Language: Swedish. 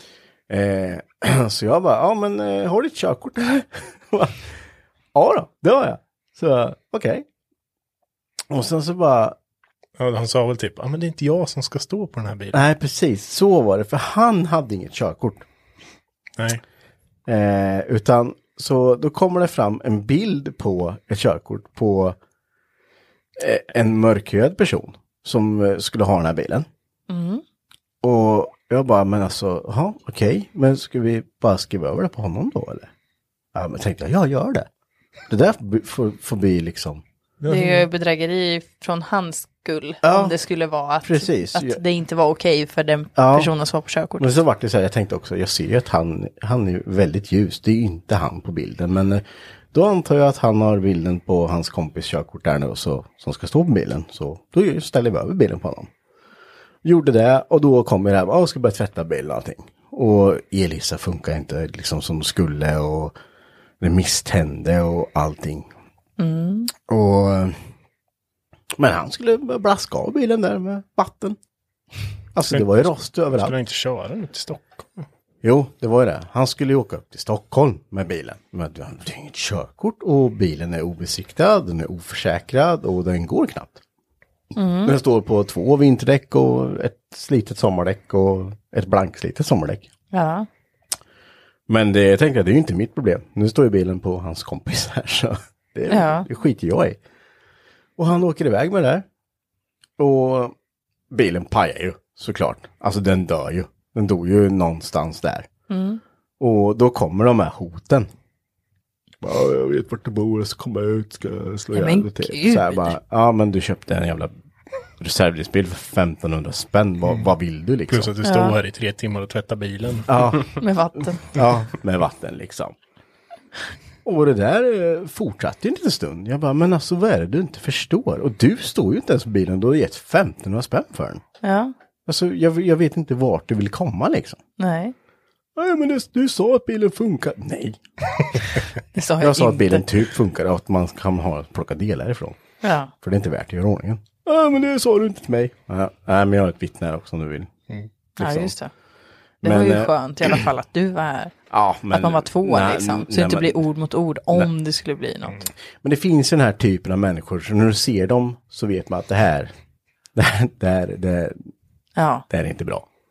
Eh, så jag bara, ja men eh, har du ett körkort? ja då, det har jag. Så okej. Och sen så bara, Ja, han sa väl typ, ja men det är inte jag som ska stå på den här bilen. nej precis, så var det, för han hade inget körkort. Nej. Eh, utan så då kommer det fram en bild på ett körkort på eh, en mörkhyad person som eh, skulle ha den här bilen. Och jag bara, men alltså, ja okej, men ska vi bara skriva över det på honom då eller? Ja, men tänkte jag, jag gör det. Det där får, bli- får, får bli liksom, Det är ju bedrägeri från hans skull, Ja. om det skulle vara att, Precis. Ja. att det inte var okej för den Ja. Mm. personen som var på körkort. men så vart det så här, jag tänkte också, jag ser ju att han, han är ju väldigt ljus, det är ju inte han på bilden, men eh, då antar jag att han har bilden på hans kompis körkort där nu så, som ska stå på bilen, så då ställer vi över bilen på honom. Gjorde det och då kom ju det här, "Ja, jag ska börja tvätta bilen och allting. Och Elisa funkar inte liksom som skulle och det misstände och allting. Och, eh, men han skulle börja blaska av bilen där med vatten. Alltså det var ju rost överallt. Skulle han inte köra den till Stockholm? Jo, det var ju det. Han skulle ju åka upp till Stockholm med bilen. Men du har inget körkort och bilen är obesiktad, den är oförsäkrad och den går knappt. Den står på två vinterdäck och ett slitet sommardäck och ett blankslitet sommardäck. Ja. Men det, jag tänkte att det är ju inte mitt problem. Nu står ju bilen på hans kompis här så det, Ja. det skiter jag i. Och han åker iväg med det här. Och bilen pajar ju. Såklart. Alltså den dör ju. Den dog ju någonstans där. Mm. Och då kommer de här hoten. Ja, jag vet vart du bor, så kommer jag ut, ska jag slå Ja, ihjäl men dig till. gud. Så här bara, ja men du köpte en jävla reservdelsbil för 1500 spänn, vad, vad vill du liksom? Plus att du står här i tre timmar och tvättar bilen. Ja, med vatten. ja, med vatten liksom. Och det där eh, fortsatte ju en liten stund. Jag bara, men alltså vad är det du inte förstår? Och du står ju inte ens på bilen, du har gett 1500 spänn för den. Ja, Alltså jag, jag vet inte vart du vill komma liksom. nej. Nej men det, du sa att bilen funkar. Nej. Det sa jag, Jag sa att inte. bilen typ funkar och att man kan ha, plocka delar ifrån. Ja. För det är inte värt att göra i ordningen. Nej men det sa du inte till mig. Ja, Nej men jag har ett vittne här också om du vill. ja, Liksom. just det. Det Men, var ju eh, skönt i alla fall att du var här. Ja, men, Att man var två nej, liksom. Så det nej, inte men- blir ord mot ord om det skulle bli något. Men det finns ju den här typen av människor, så när du ser dem så vet man att det här, det här, det här, det här, Ja, det här är inte bra.